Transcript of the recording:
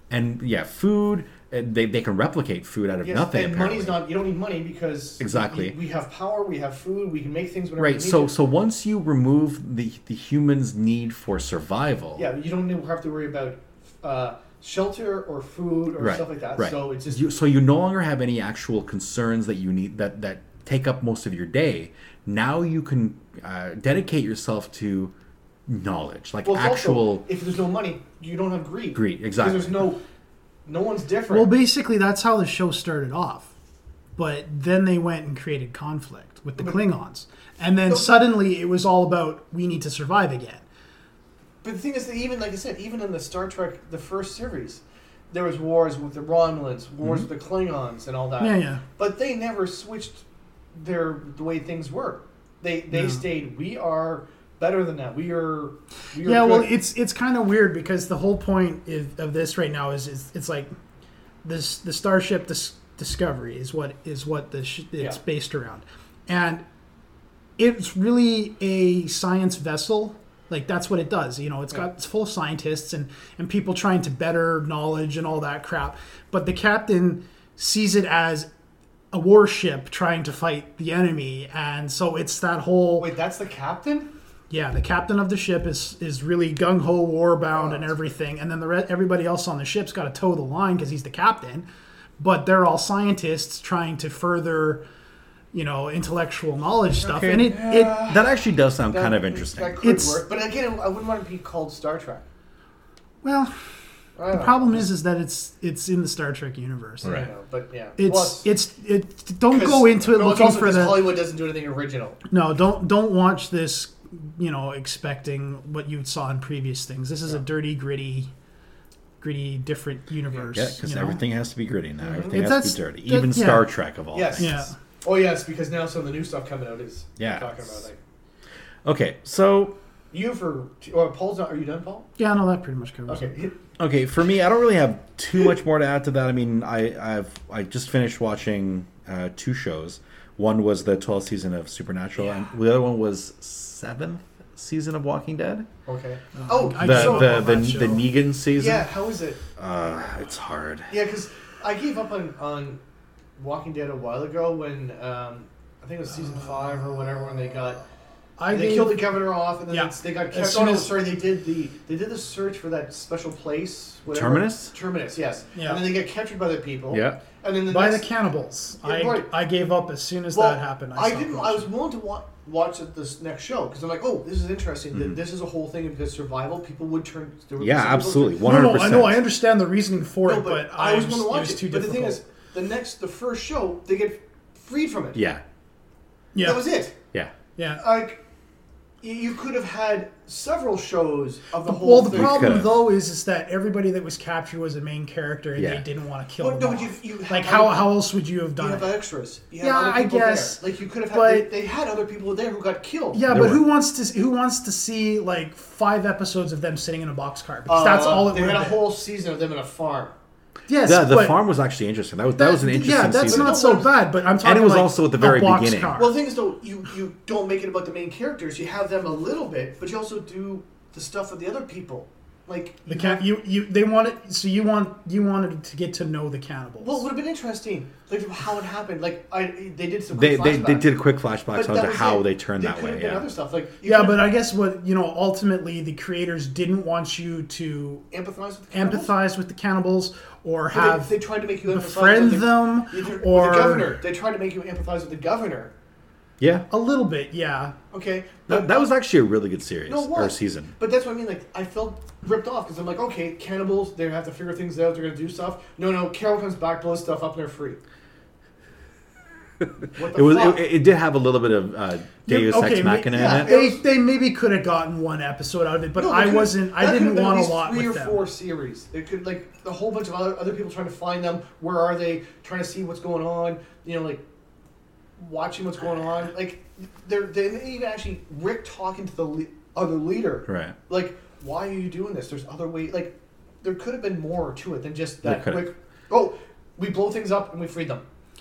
and yeah, food. uh, They, they can replicate food out of Yes, nothing. and apparently. money's not, you don't need money because Exactly. we, we have power, we have food, we can make things whenever we right. need So to. so once you remove the the human's need for survival, Yeah, you don't have to worry about uh, shelter or food or right, stuff like that. right. So it's just you, so you no longer have any actual concerns that you need that that take up most of your day. Now you can uh, dedicate yourself to knowledge, like well, it's actual. Also, if there's no money, you don't have greed. Greed, exactly. Because there's no, no one's different. Well, basically that's how the show started off, but then they went and created conflict with the Klingons, and then suddenly it was all about we need to survive again. but the thing is that even like I said, even in the Star Trek, the first series, there was wars with the Romulans, wars with the Klingons, and all that. Mm-hmm. Yeah, yeah. But they never switched their the way things were. They they No. stayed. We are better than that. We are. We are yeah well good." it's it's kind of weird because the whole point of, of this right now is, is it's like this the starship dis- discovery is what is what the sh- it's Yeah. based around and it's really a science vessel like that's what it does you know it's Yeah. got it's full of scientists and and people trying to better knowledge and all that crap but the captain sees it as a warship trying to fight the enemy and so it's that whole wait. That's the captain. yeah, the captain of the ship is is really gung ho war bound Oh, and that's everything, and then the re- everybody else on the ship's got to toe the line because he's the captain. But they're all scientists trying to further, you know, intellectual knowledge stuff, Okay. and it it that actually does sound kind of That- interesting. That could It's- work. But again, I wouldn't want it to be called Star Trek. well I the don't problem is is that it's it's in the Star Trek universe. know. I Right. know, but yeah, It's Plus, it's it. Don't 'cause- go into it no, it's looking also for 'cause the Hollywood doesn't do anything original. No, don't don't watch this. You know, expecting what you saw in previous things. This is a dirty, gritty, gritty, different universe. Yeah, because you know? everything has to be gritty now. Everything has If to be that's- dirty. that- Even yeah. Star Trek of all Mm-hmm. Yes. things. Yeah. Oh yes, because now some of the new stuff coming out is Yeah. talking about like Okay, so you for or Paul's not. Are you done, Paul? Yeah, no, that pretty much covers it. Okay. okay for me, I don't really have too much more to add to that. I mean, I I've I just finished watching uh, two shows. One was the 12th season of Supernatural, and the other one was seventh season of Walking Dead. Okay. Oh, I the saw the that the, show. the Negan season. yeah. How is it? Uh, it's hard. Yeah, because I gave up on on Walking Dead a while ago when um, I think it was season five or whatever when they got I they gave- killed the governor off, and then Yeah. they got As kept. Oh soon no, as- sorry, they did the they did the search for that special place. Whatever. Terminus? Terminus, yes. Yeah. And then they get captured by the people. Yeah. And then the by the next, cannibals. Yeah, I right. I gave up as soon as well, that happened. I, stopped didn't. I watching. was willing to wa- watch it this next show because I'm like, oh, this is interesting. Th- Mm-hmm. This is a whole thing because survival. People would turn. There would be Yeah, some people- absolutely. no, 100%. no, I know. I understand the reasoning for No, it, but but I was going to watch it. Too but the difficult. thing is, the next, the first show, they get freed from it. Yeah. yeah, That was it. Yeah. yeah. Like, y- you could have had several shows of the whole. Well, the thing. problem could've. though is is that everybody that was captured was a main character, and Yeah. they didn't want to kill Well, them. no, but off. you- you like have- how, how else would you have You done have it? extras. You have Yeah, other I people guess, There. Like you could have had. but- they, they had other people there who got killed. Yeah, There but were. who wants to who wants to see like five episodes of them sitting in a boxcar? Because that's all it Uh, They would had a have been. whole season of them in a farm. Yes, The, the but farm was actually interesting. That was that was an interesting Yeah, that's season. not so bad. But I'm talking. was like, also at the a very box beginning. car. Well, the thing is, though, you you don't make it about the main characters. You have them a little bit, but you also do the stuff with the other people. Like The cat you you they wanted so you want you wanted to get to know the cannibals. Well, it would have been interesting, like how it happened. Like I, they did some. They, quick they, they flashbacks. did quick But flashbacks that onto was how it. they turned There that could have way. been Yeah. other stuff like you yeah, could but I guess what you know ultimately the creators didn't want you to empathize with the cannibals. empathize with the cannibals or They- have they, tried to make you empathize befriend with the, them either- with or the governor. They tried to make you empathize with the governor. yeah. a little bit, yeah. Okay, That, that was actually a really good series No, it or was. season. But that's what I mean. Like I felt ripped off because I'm like, okay, cannibals. They have to figure things out. They're gonna do stuff. No, no. Carol comes back, blows stuff up, and they're free. what the It was. fuck? It, it did have a little bit of uh, Deus okay, Ex ma- Machina yeah, in it. They, they maybe could have gotten one episode out of it, but No, they I could've- wasn't. that I didn't could've been at want a least lot Three with or them. four series. It could like a whole bunch of other, other people trying to find them. Where are they? Trying to see what's going on. You know, like watching what's going on. Like they're they even actually Rick talking to the le- other leader. Right. Like, why are you doing this? There's other way. Like, there could have been more to it than just There that could've. quick. Oh, we blow things up and we freed them.